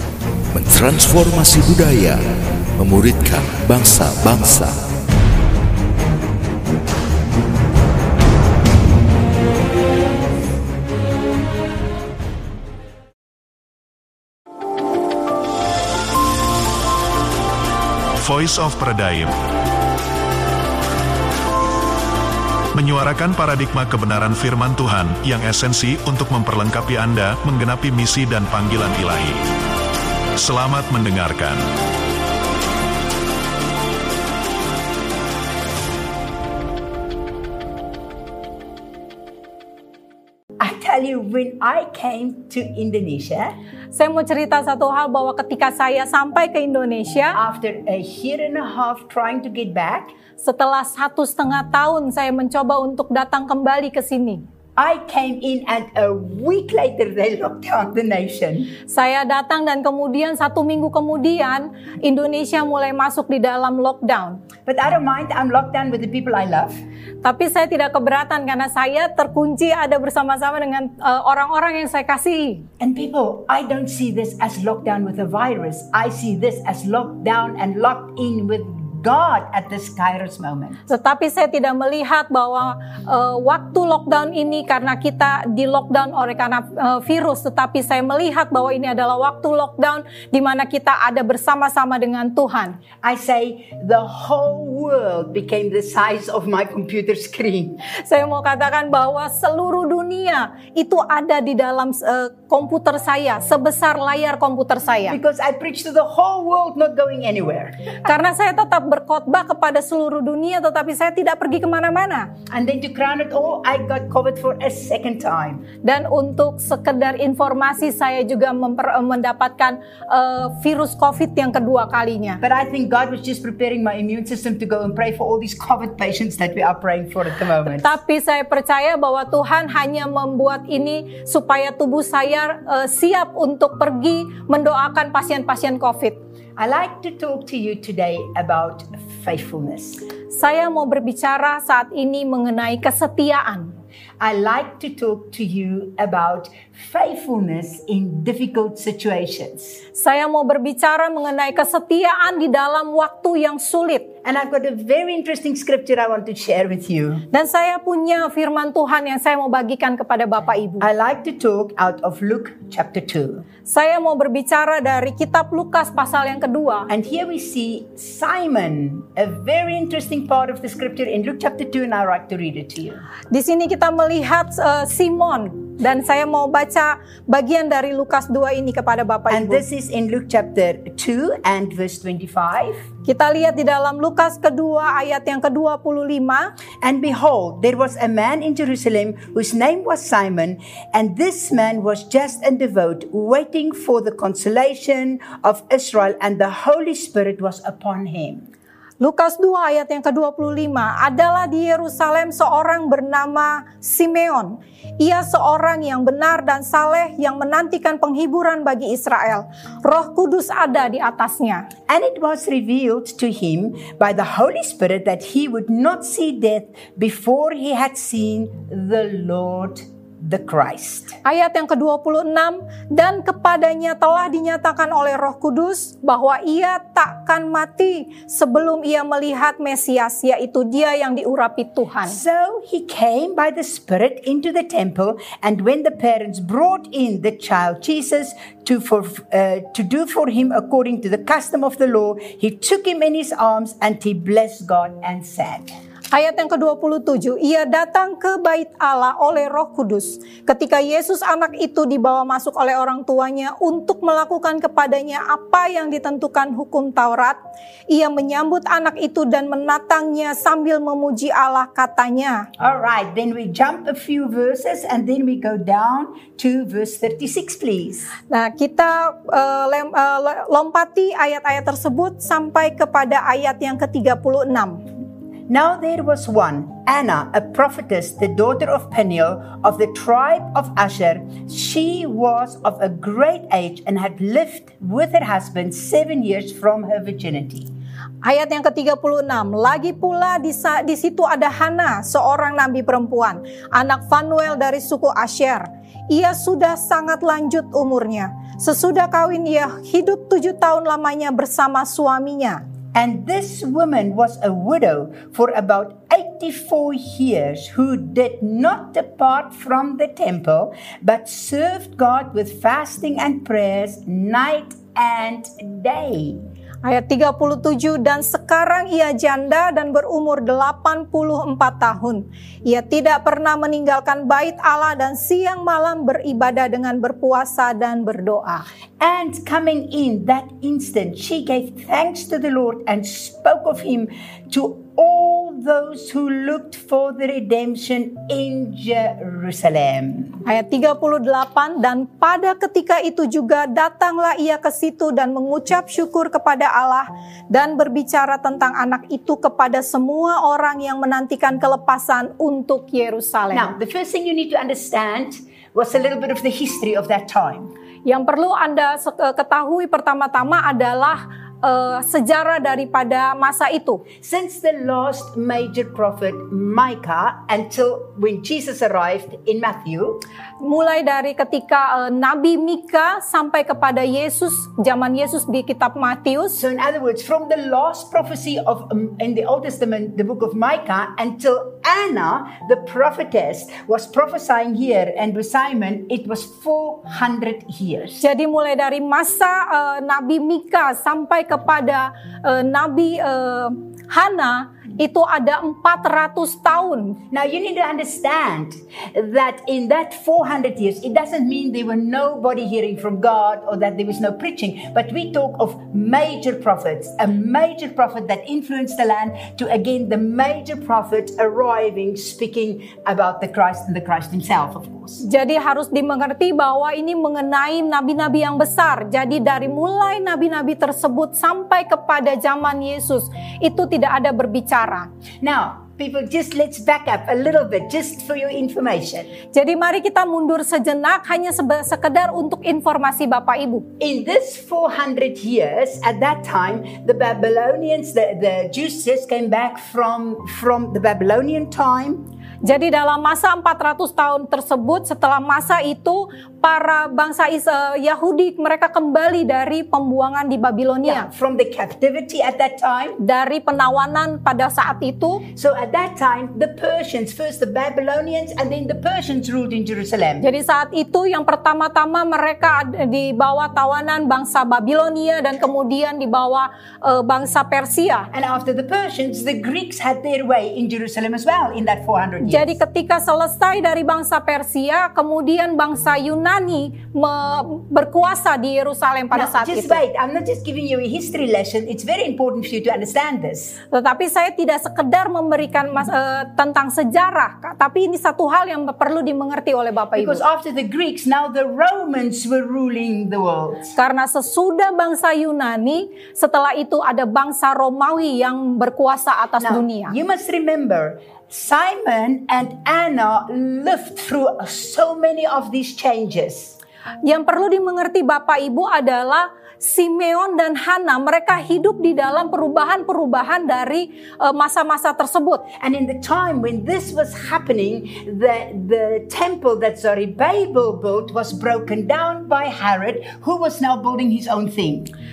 mentransformasi budaya, memuridkan bangsa-bangsa. Voice of Pradaim menyuarakan paradigma kebenaran firman Tuhan yang esensi untuk memperlengkapi Anda menggenapi misi dan panggilan ilahi. Selamat mendengarkan. When I came to Indonesia, Saya mau cerita satu hal bahwa ketika saya sampai ke Indonesia, after a year and a half trying to get back, setelah satu setengah tahun saya mencoba untuk datang kembali ke sini. I came in and a week later they locked down the nation. Saya datang dan kemudian satu minggu kemudian Indonesia mulai masuk di dalam lockdown. But I don't mind, I'm locked down with the people I love. Tapi saya tidak keberatan karena saya terkunci ada bersama-sama dengan uh, orang-orang yang saya kasihi. And people, I don't see this as lockdown with a virus. I see this as lockdown and locked in with God at this Kairos moment. Tetapi saya tidak melihat bahwa uh, waktu lockdown ini karena kita di lockdown oleh karena uh, virus, tetapi saya melihat bahwa ini adalah waktu lockdown di mana kita ada bersama-sama dengan Tuhan. I say the whole world became the size of my computer screen. Saya mau katakan bahwa seluruh dunia itu ada di dalam uh, komputer saya, sebesar layar komputer saya. Because I preach to the whole world not going anywhere. Karena saya tetap berkhotbah kepada seluruh dunia, tetapi saya tidak pergi ke mana-mana. And then to crown it all, I got COVID for a second time. Dan untuk sekedar informasi, saya juga memper, mendapatkan uh, virus COVID yang kedua kalinya. But I think God was just preparing my immune system to go and pray for all these COVID patients that we are praying for at the moment. Tapi saya percaya bahwa Tuhan hanya membuat ini supaya tubuh saya uh, siap untuk pergi mendoakan pasien-pasien COVID. I like to talk to you today about faithfulness. Saya mau berbicara saat ini mengenai kesetiaan. I like to talk to you about faithfulness in difficult situations. Saya mau berbicara mengenai kesetiaan di dalam waktu yang sulit. And I've got a very interesting scripture I want to share with you. Dan saya punya firman Tuhan yang saya mau bagikan kepada Bapak Ibu. I like to talk out of Luke chapter 2. Saya mau berbicara dari kitab Lukas pasal yang kedua. And here we see Simon, a very interesting part of the scripture in Luke chapter 2 and I like to read it to you. Di sini kita melihat uh, Simon dan saya mau baca bagian dari Lukas 2 ini kepada Bapak And Ibu. this is in Luke chapter 2 and verse 25. Kita lihat di dalam Lukas kedua ayat yang ke-25. And behold, there was a man in Jerusalem whose name was Simon, and this man was just and devout, waiting for the consolation of Israel, and the Holy Spirit was upon him. Lukas 2 ayat yang ke-25 adalah di Yerusalem seorang bernama Simeon. Ia seorang yang benar dan saleh yang menantikan penghiburan bagi Israel. Roh Kudus ada di atasnya. And it was revealed to him by the Holy Spirit that he would not see death before he had seen the Lord the Christ. Ayat yang ke-26 dan kepadanya telah dinyatakan oleh Roh Kudus bahwa ia takkan mati sebelum ia melihat Mesias yaitu dia yang diurapi Tuhan. So he came by the Spirit into the temple, and when the parents brought in the child Jesus to, for, uh, to do for him according to the custom of the law, he took him in his arms and he blessed God and said, Ayat yang ke-27, ia datang ke bait Allah oleh roh kudus. Ketika Yesus anak itu dibawa masuk oleh orang tuanya untuk melakukan kepadanya apa yang ditentukan hukum Taurat, ia menyambut anak itu dan menatangnya sambil memuji Allah katanya. All right, then we jump a few verses and then we go down to verse 36, please. Nah, kita uh, lem- uh, lompati ayat-ayat tersebut sampai kepada ayat yang ke-36. Now there was one, Anna, a prophetess, the daughter of Peniel of the tribe of Asher. She was of a great age and had lived with her husband seven years from her virginity. Ayat yang ke-36, lagi pula di, di situ ada Hana, seorang nabi perempuan, anak Fanuel dari suku Asher. Ia sudah sangat lanjut umurnya. Sesudah kawin ia hidup tujuh tahun lamanya bersama suaminya. And this woman was a widow for about 84 years who did not depart from the temple, but served God with fasting and prayers night and day. Ayat 37 dan sekarang ia janda dan berumur 84 tahun. Ia tidak pernah meninggalkan bait Allah dan siang malam beribadah dengan berpuasa dan berdoa. And coming in that instant, she gave thanks to the Lord and spoke of him to all those who looked for the redemption in Jerusalem. Ayat 38 dan pada ketika itu juga datanglah ia ke situ dan mengucap syukur kepada Allah dan berbicara tentang anak itu kepada semua orang yang menantikan kelepasan untuk Yerusalem. Now, the first thing you need to understand was a little bit of the history of that time. Yang perlu Anda eh, ketahui pertama-tama adalah eh, sejarah daripada masa itu. Since the last major prophet Micah until when Jesus arrived in Matthew, Mulai dari ketika eh, Nabi Mika sampai kepada Yesus, zaman Yesus di kitab Matius. so in other words, from the last prophecy of um, in the Old Testament, the book of Micah, until Anna, the prophetess, was prophesying here, and with Simon, it was 400 years. Jadi mulai dari masa eh, Nabi Mika sampai kepada eh, Nabi eh, Hana itu ada 400 tahun. Now you need to understand that in that 400 years, it doesn't mean there were nobody hearing from God or that there was no preaching, but we talk of major prophets, a major prophet that influenced the land to again the major prophet arriving, speaking about the Christ and the Christ himself, of course. Jadi harus dimengerti bahwa ini mengenai nabi-nabi yang besar. Jadi dari mulai nabi-nabi tersebut sampai kepada zaman Yesus itu tidak ada berbicara. Now, people, just let's back up a little bit, just for your information. Jadi mari kita mundur sejenak hanya sekedar untuk informasi Bapak Ibu. In this 400 years, at that time, the Babylonians, the, the Jews just came back from, from the Babylonian time. Jadi dalam masa 400 tahun tersebut setelah masa itu para bangsa eh, Yahudi mereka kembali dari pembuangan di Babilonia. From the captivity at that time. Dari penawanan pada saat itu. So at that time, the Persians, first the Babylonians, and then the Persians ruled in Jerusalem. Jadi saat itu yang pertama-tama mereka di bawah tawanan bangsa Babilonia dan kemudian di bawah eh, bangsa Persia. And after the Persians, the Greeks had their way in Jerusalem as well in that 400 years. Jadi ketika selesai dari bangsa Persia, kemudian bangsa Yunani berkuasa di Yerusalem pada Now, saat just itu. wait. I'm not just giving you a history lesson. It's very important for you to understand this. Tetapi saya tidak sekedar memberikan mas- eh, tentang sejarah, tapi ini satu hal yang perlu dimengerti oleh Bapak Ibu. Because after the Greeks, now the Romans were ruling the world. Karena sesudah bangsa Yunani, setelah itu ada bangsa Romawi yang berkuasa atas Now, dunia. you must remember, Simon and Anna lived through so many of these changes. Yang perlu dimengerti Bapak Ibu adalah Simeon dan Hana mereka hidup di dalam perubahan-perubahan dari eh, masa-masa tersebut. And in the time when this was happening, the, the temple that Zerubbabel built was broken down by Herod, who was now building his own thing.